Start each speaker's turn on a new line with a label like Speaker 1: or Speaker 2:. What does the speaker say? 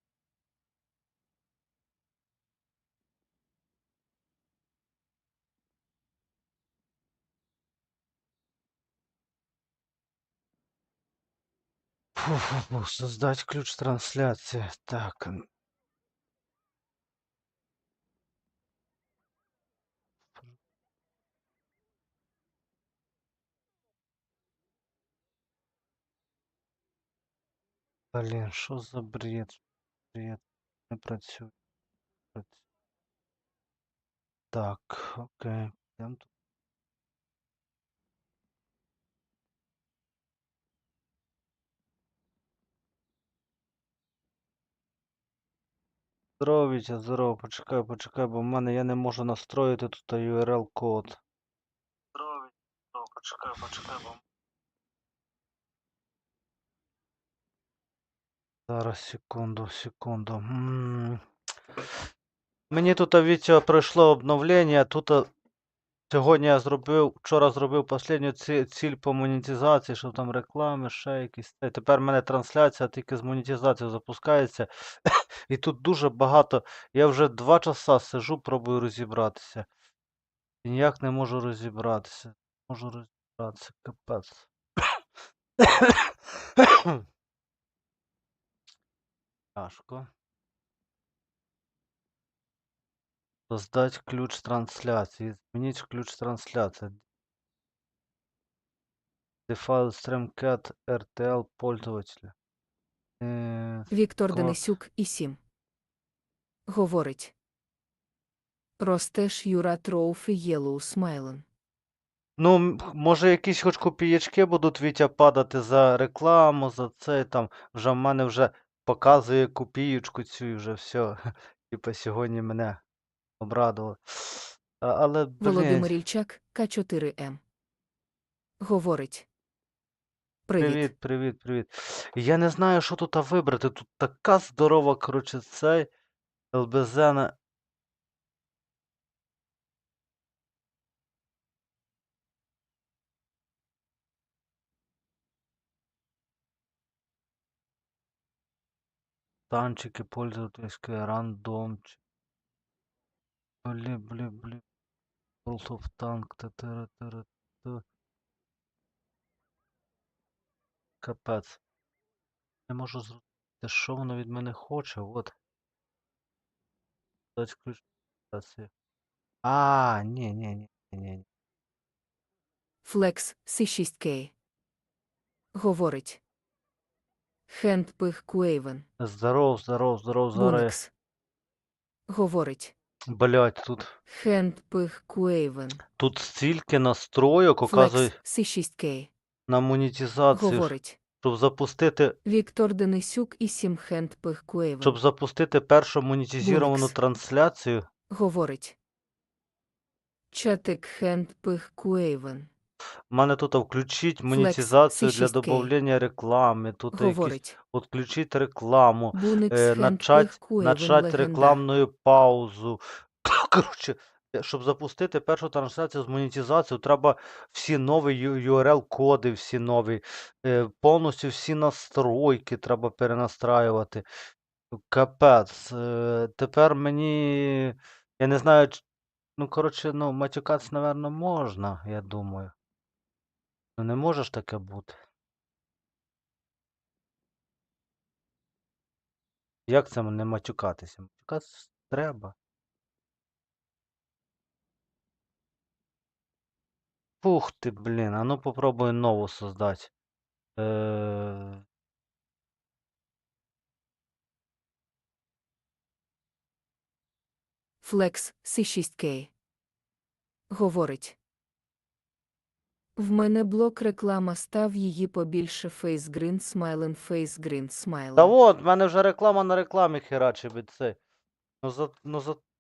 Speaker 1: Фу-фу-фу, создать ключ трансляции. Так. Блін, що за бред? Бред. Не працює. працює. Так, окей. Йдем тут. Здорово, здорово, почекай, почекай, бо в мене я не можу настроїти тут URL код. Здорово, Вітя, здорово, почекай, почекай, бо. Зараз, секунду, секунду. Мені тут Вітя пройшло обновлення. Тут сьогодні я зробив, вчора зробив останню ці- ціль по монетизації, що там реклами, ще якісь. Тепер в мене трансляція тільки з монетизацією запускається. І тут дуже багато. Я вже два часа сижу, пробую розібратися. І ніяк не можу розібратися. Можу розібратися, капець. Тяжко. Создать ключ трансляции. Изменить ключ трансляции. Default StreamCat RTL пользователя. Е,
Speaker 2: Віктор. Денисюк і сім. Говорить. Ростеш Юра Троуфі Єлоу Смайлен.
Speaker 1: Ну, може якісь хоч копієчки будуть Вітя падати за рекламу, за це там. Вже в мене вже показує копієчку цю і вже все. Типа сьогодні мене обрадувало. Але, Але,
Speaker 2: Володимир Ільчак, К4М. Говорить. Привіт.
Speaker 1: привіт, привіт, привіт. Я не знаю, що тут вибрати. Тут така здорова, коротше, цей ЛБЗ на. Танчики пользовательские, рандом. Бли, бли, бли. World of Tank. Капець. Не можу зрозуміти, що воно від мене хоче. От. Дать ключ. А, ні, ні, ні, ні, ні.
Speaker 2: Флекс С6К. Говорить. Хендпих Куейвен.
Speaker 1: Здоров, здоров, здоров, зараз. я-
Speaker 2: Говорить.
Speaker 1: Блять, тут.
Speaker 2: Хендпих Куейвен.
Speaker 1: Тут стільки настроєк, оказує
Speaker 2: Флекс С6К.
Speaker 1: на монетизацію,
Speaker 2: Говорить.
Speaker 1: щоб запустити,
Speaker 2: Віктор Денисюк і сім Хендпих Куейвен.
Speaker 1: щоб запустити першу монетизовану трансляцію.
Speaker 2: Говорить. Чатик Хендпих Куейвен.
Speaker 1: У мене тут включіть
Speaker 2: Флекс
Speaker 1: монетизацію для
Speaker 2: C6K.
Speaker 1: додавлення реклами. Тут якісь
Speaker 2: Говорить.
Speaker 1: Рекламу,
Speaker 2: Буникс
Speaker 1: е, начать, начать
Speaker 2: легенда.
Speaker 1: рекламну паузу. Коротше, е, щоб запустити першу трансляцію з монетизацією, треба всі нові URL-коди, всі нові, е, повністю всі настройки треба перенастраювати. Капець. е, Тепер мені. Я не знаю, ну, коротше, ну, матюкатися, напевно, можна, я думаю. Ну, не може ж таке бути. Як це не матюкатися? Матюкатися треба. Пух ти, блін, а ну попробуй нову создати. Е...
Speaker 2: Флекс С6К. Говорить. В мене блок реклама став її побільше фейсгрин смайлен Smiling.
Speaker 1: Та
Speaker 2: смайлен.
Speaker 1: от, в мене вже реклама на рекламі хераче від це. Ну за, ну за.